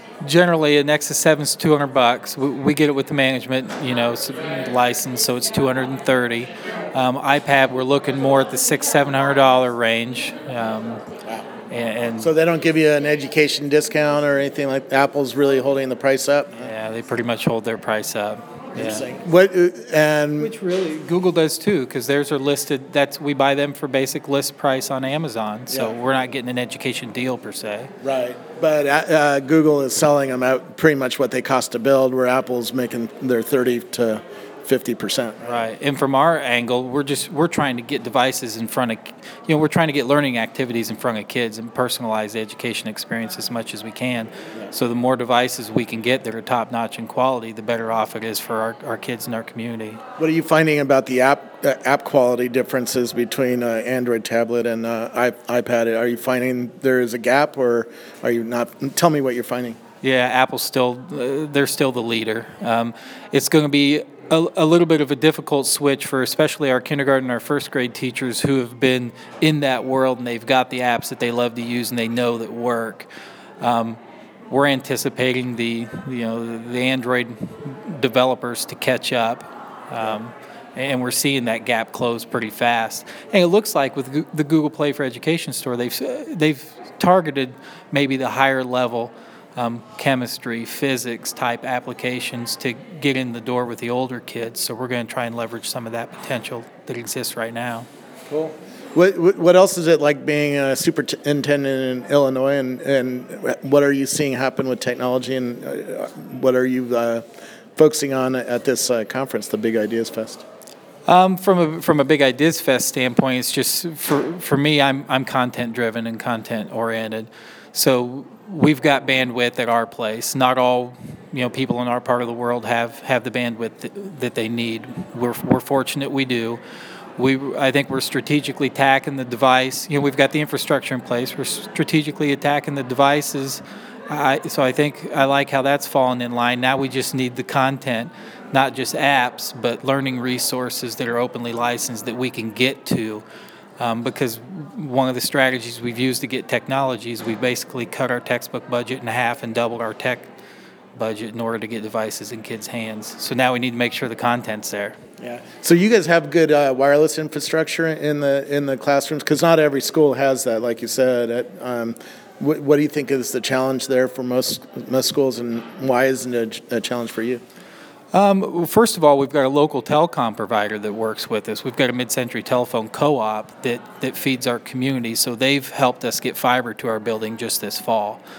Generally, a Nexus 7 is 200 bucks. We, we get it with the management, you know, license, so it's 230. Um, iPad, we're looking more at the six, seven hundred dollar range. Um, and, and, so they don't give you an education discount or anything like. Apple's really holding the price up. Yeah, they pretty much hold their price up. Yeah. What uh, and which really Google does too because theirs are listed. That's we buy them for basic list price on Amazon, so yeah. we're not getting an education deal per se. Right, but uh, uh Google is selling them at pretty much what they cost to build, where Apple's making their thirty to 50%. Right. And from our angle, we're just we're trying to get devices in front of you know, we're trying to get learning activities in front of kids and personalize the education experience as much as we can. Yeah. So the more devices we can get that are top notch in quality, the better off it is for our, our kids in our community. What are you finding about the app uh, app quality differences between uh, Android tablet and uh, iPad? Are you finding there is a gap or are you not tell me what you're finding? Yeah, Apple's still uh, they're still the leader. Um, it's going to be a, a, little bit of a difficult switch for especially our kindergarten, our first grade teachers who have been in that world and they've got the apps that they love to use and they know that work. Um, we're anticipating the you know the Android developers to catch up. Um, and we're seeing that gap close pretty fast. And it looks like with the Google Play for Education store, they've they've targeted maybe the higher level um, chemistry, physics type applications to get in the door with the older kids. So we're going to try and leverage some of that potential that exists right now. Cool. What, what else is it like being a superintendent in Illinois, and, and what are you seeing happen with technology, and uh, what are you uh, focusing on at this uh, conference, the Big Ideas Fest? Um, from a from a Big Ideas Fest standpoint, it's just for for me, I'm I'm content driven and content oriented. So we've got bandwidth at our place. Not all, you know, people in our part of the world have have the bandwidth that, that they need. We're we're fortunate we do. We I think we're strategically attacking the device. You know, we've got the infrastructure in place. We're strategically attacking the devices. I, so I think I like how that's fallen in line. Now we just need the content, not just apps, but learning resources that are openly licensed that we can get to um, because one of the strategies we've used to get technology is we basically cut our textbook budget in half and doubled our tech budget in order to get devices in kids' hands. So now we need to make sure the content's there. Yeah. So you guys have good uh, wireless infrastructure in the in the classrooms because not every school has that, like you said. At, um, what, what, do you think is the challenge there for most most schools, and why isn't it a challenge for you? Um, first of all, we've got a local telecom provider that works with us. We've got a mid-century telephone co-op that, that feeds our community, so they've helped us get fiber to our building just this fall.